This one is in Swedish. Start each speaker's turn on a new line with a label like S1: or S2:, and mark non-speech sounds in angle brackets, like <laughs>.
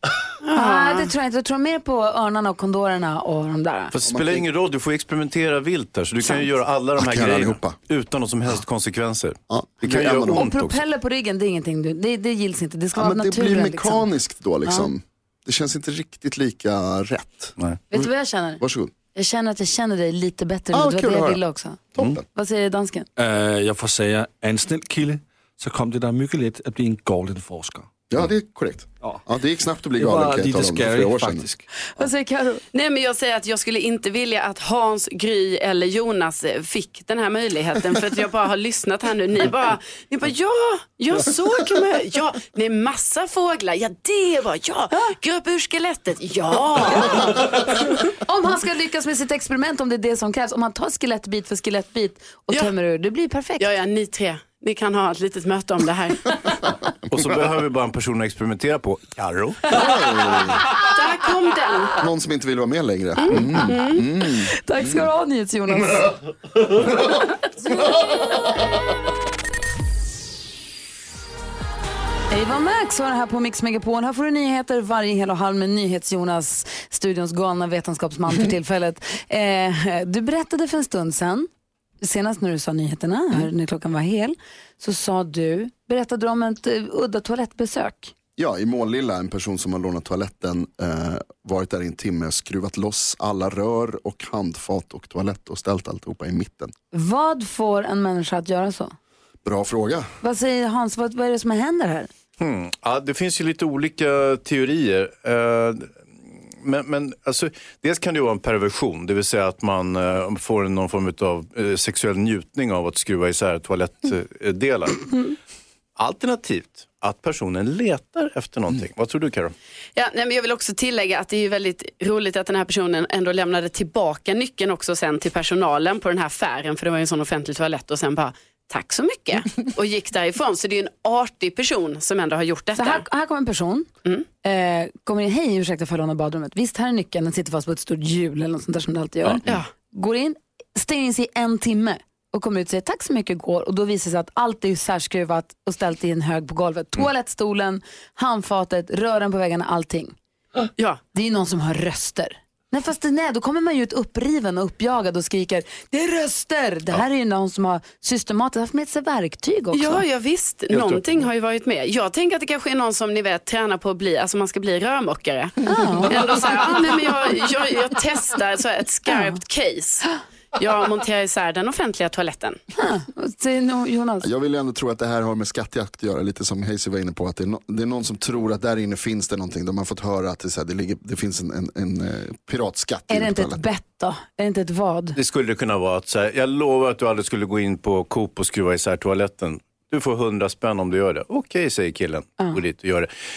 S1: Ah, det tror jag inte. Jag tror mer på örnarna och kondorerna och de där.
S2: Fast det spelar ingen roll, du får experimentera vilt där. Så du kan ju göra alla de
S3: Jag
S2: här
S3: kan
S2: grejerna
S3: allihopa.
S2: utan någon som helst konsekvenser.
S3: Ja,
S2: Det
S3: det
S2: kan
S3: är en
S2: göra
S3: av dem.
S1: Och
S2: ont också.
S1: propeller på ryggen, det är ingenting du, det, det gills inte. Det ska
S3: Ja,
S1: vara
S3: men det
S1: naturen
S3: blir
S1: liksom.
S3: mekaniskt då liksom. Det känns inte riktigt lika rätt.
S2: Nej.
S1: Vet du vad jag känner?
S3: Varsågod.
S1: Jag känner att jag känner dig lite bättre
S3: Ah,
S1: nu. Det
S3: kul
S1: var det
S3: att
S1: jag
S3: höra.
S1: ville också.
S3: Toppen.
S1: Vad säger dansken?
S4: Øh, jeg får säga, en snäll kille, så kom det där mycket lätt att bli en galen forskare.
S3: Ja, det är korrekt.
S4: Ja.
S3: Ja, det gick snabbt att bli
S4: Det
S3: galen kan jag tala om
S4: faktiskt.
S1: Vad säger Karo?
S5: Nej men jag säger att jag skulle inte vilja att Hans, Gry eller Jonas eh, fick den här möjligheten för att jag bara har lyssnat här nu. Ni bara, ni bara ja, jag såg mig. Ja, det är massa fåglar. Ja, det var ja. Gröp ur skelettet. Ja.
S1: Om ska lyckas med sitt experiment, om det är det som krävs, om han tar skelettbit för skelettbit och
S5: Ja.
S1: tömmer ur, det blir perfekt.
S5: Ja, ja, ni tre. ni kan ha ett litet möte om det här. <laughs>
S2: Och så behöver vi bara en person att experimentera på. Karo. <laughs>
S5: Där kom den.
S3: Någon som inte vill vara med längre. Mm.
S1: Tack ska du ha NyhetsJonas. <laughs> Eva Max har det här på Mix Megapol. Här får du nyheter varje hel och halv med NyhetsJonas, studions galna vetenskapsman för tillfället. Eh, du berättade för en stund sedan, senast när du sa nyheterna, här när klockan var hel, så sa du, berättade du om ett eh, udda toalettbesök.
S3: Ja, i Målilla, en person som har lånat toaletten, eh, varit där i en timme, skruvat loss alla rör och handfat och toalett och ställt alltihopa i mitten.
S1: Vad får en människa att göra så?
S3: Bra fråga.
S1: Vad säger Hans, vad, vad är det som händer här?
S2: Hmm. Ja, det finns ju lite olika teorier. Eh, Men, men alltså, dels kan det vara en perversion, det vill säga att man eh, får någon form av eh, sexuell njutning av att skruva isär toalettdelar. Alternativt att personen letar efter någonting. Vad tror du Karo?
S5: Ja, nej, men jag vill också tillägga att det är ju väldigt roligt att den här personen ändå lämnade tillbaka nyckeln också sen till personalen på den här affären, för det var ju en sån offentlig toalett och sen bara tack så mycket <laughs> och gick därifrån. Så det är en artig person som ändå har gjort detta.
S1: Så här, här kommer en person, eh, kommer in, hej ursäkta för att jag lånar badrummet. Visst här är nyckeln, den sitter fast på ett stort hjul eller något sånt där som det alltid gör.
S5: Ja.
S1: Går in, stänger in sig i en timme och kommer ut och säger tack så mycket går och då visar det sig att allt är särskruvat och ställt i en hög på golvet. Toalettstolen, handfatet, rören på väggarna, allting.
S5: Ja.
S1: Det är någon som har röster. Nej fast det, nej, då kommer man ju ut uppriven och uppjagad och skriker det är röster. Det här är ju någon som har systematiskt haft med sig verktyg också.
S5: Ja, ja visst. Någonting har ju varit med. Jag tänker att det kanske är någon som ni vet tränar på att bli, alltså man ska bli rörmokare. Ändå så här, ah, nej, men jag, jag, jag testar så här, ett skarpt case. <gasps> <gasps> Jag monterar isär den offentliga toaletten.
S1: Jonas.
S3: Jag vill ändå tro att det här har med skattjakt att göra, lite som Hayes var inne på. Att det är, no, det är någon som tror att där inne finns det någonting. De har fått höra att det, så här, det, ligger, det finns en, en, en eh, piratskatt
S1: Är det inte ett bett då? Är det inte ett vad?
S2: Det skulle kunna vara att så här, jag lovar att du aldrig skulle gå in på Coop och skruva isär toaletten. Du får hundra spänn om du gör det. Okej, säger killen. Gå dit och gör det.